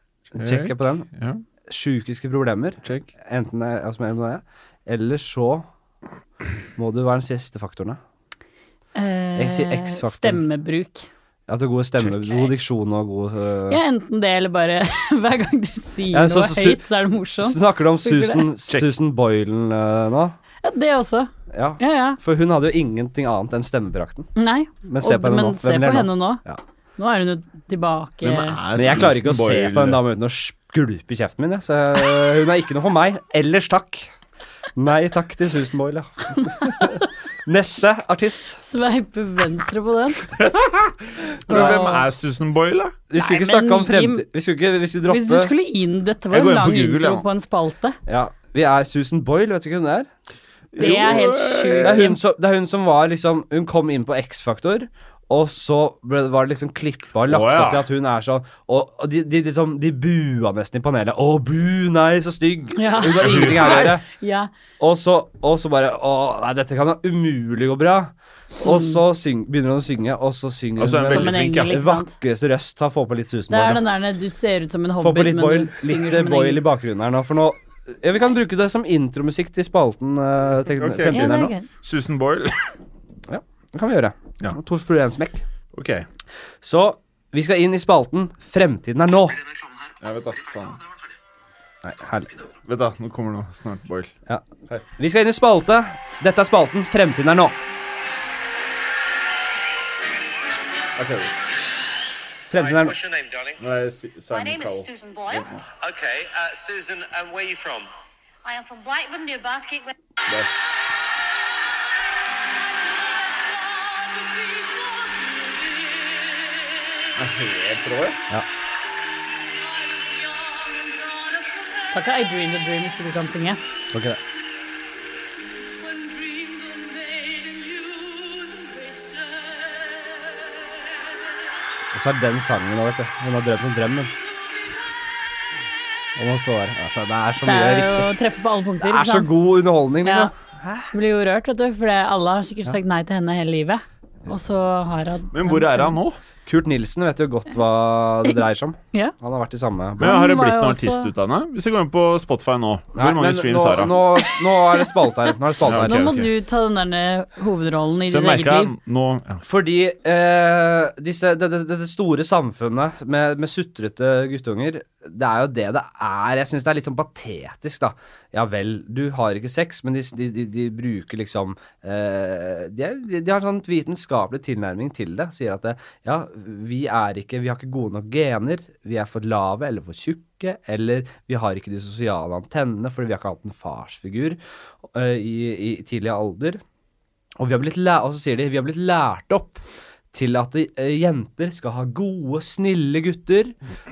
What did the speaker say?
Sjekker på den. Ja, Psykiske problemer. check. Enten det er altså, mellom det. Eller så må du være den siste faktoren. da. Eh, Jeg sier X-faktor. stemmebruk. At du har god stemme, Check. god diksjon og god øh, Ja, enten det eller bare hver gang du sier Ja, så noe su- høyt, så er det morsomt. Snakker du om Funker det? Susan, Check. Susan Boylan øh, nå? Ja, det også. Ja. Ja, ja. For hun hadde jo ingenting annet enn stemmeprakten. Nei. Men se Og- på henne nå. men se Hvem på ler henne nå? nå. Ja. Nå er hun jo tilbake Hvem er Men jeg klarer ikke å Susan se Boyle? på en dame uten å skvulpe i kjeften min, jeg. Så øh, hun er ikke noe for meg. Ellers takk. Nei takk til Susan Boyle. ja. Neste artist. Sveipe venstre på den. Men hvem er Susan Boyle, da? Vi skulle Nei, ikke snakke men om Jim- fremtid... Vi skulle ikke vi skulle droppe Hvis du skulle inn Dette var Jeg jo går inn en lang på Google, intro ja. på en spalte. Ja, vi er Susan Boyle, vet du ikke hvem det er? Det er helt eh, Det er hun sjukt. som, det er hun som var liksom Hun kom inn på X-Faktor, og så ble, var det liksom klippa og lagt Å, ja. opp til at hun er sånn Og, og de, de, liksom, de bua nesten i panelet. 'Å, bu, nei, så stygg'. Ja. Hun har ingenting her å gjøre. Ja. Og så, og så bare 'Å, nei, dette kan da umulig gå bra'. Og så syng, begynner hun å synge, og så synger Og så er hun hun sånn, Som veldig en flink, engel, ja. ikke sant? vakreste røst. Ta Få på litt Susan Det er Boyle. den der du ser ut som en Få på hobbit, litt men Boyle, du litt synger som en Boyle i engel. bakgrunnen her nå, for nå ja, Vi kan bruke det som intromusikk til spalten. Uh, Ok. Ja, det er nå. gøy. Susan Boyle. Det kan vi gjøre. Ja. To fluer i en smekk. Ok. Så vi skal inn i spalten 'Fremtiden er nå'. Jeg vet da, faen. Nei, herlig. Vet da, nå kommer nå snart Boyle. Ja. Vi skal inn i spalte. Dette er spalten 'Fremtiden er nå'. Okay. Fremtiden er nå. What's your name, darling? Nå er jeg Si- My Simon name is Cowell. Susan Boyle. Okay, uh, Susan, and where are you from? I am from Blackburn near Bathgate. West- Helt rå, jeg. Takk til I Dream the Dream hvis du kan synge. Ok, da. Og så er den sangen nå, vet du. Hun har drømt om drømmen. Og man står her. Altså, det er så Det mye er riktig. jo å treffe på alle punkter. Det er ikke så sant? god underholdning, Ja. liksom. Du blir jo rørt, vet du, for alle har sikkert sagt nei til henne hele livet. Og så har han Men hvor er han nå? Kurt Nilsen vet jo godt hva det dreier seg om. Ja. Han har vært i samme Men har det var blitt jo noen også- artist ut av henne? Hvis jeg går inn på Spotify nå, Nei, hvor mange men nå, streams har hun? Nå, nå er det spalte her. Nå er det spalte Ja, her. Nå må ok. du ta den der hovedrollen i Så ditt jeg eget merker liv. jeg nå ja. Fordi eh, disse, det, det, dette store samfunnet med, med sutrete guttunger, det er jo det det er. Jeg syns det er litt sånn patetisk, da. Ja vel, du har ikke sex, men de, de, de, de bruker liksom eh, de, er- de, de har en sånn vitenskapelig tilnærming til det. Sier at det, ja, vi er ikke Vi har ikke gode nok gener. Vi er for lave eller for tjukke. Eller vi har ikke de sosiale antennene fordi vi har ikke hatt en farsfigur eh, i, i tidlig alder. Og, vi har blitt læ og så sier de vi har blitt lært opp til at eh, jenter skal ha gode, snille gutter.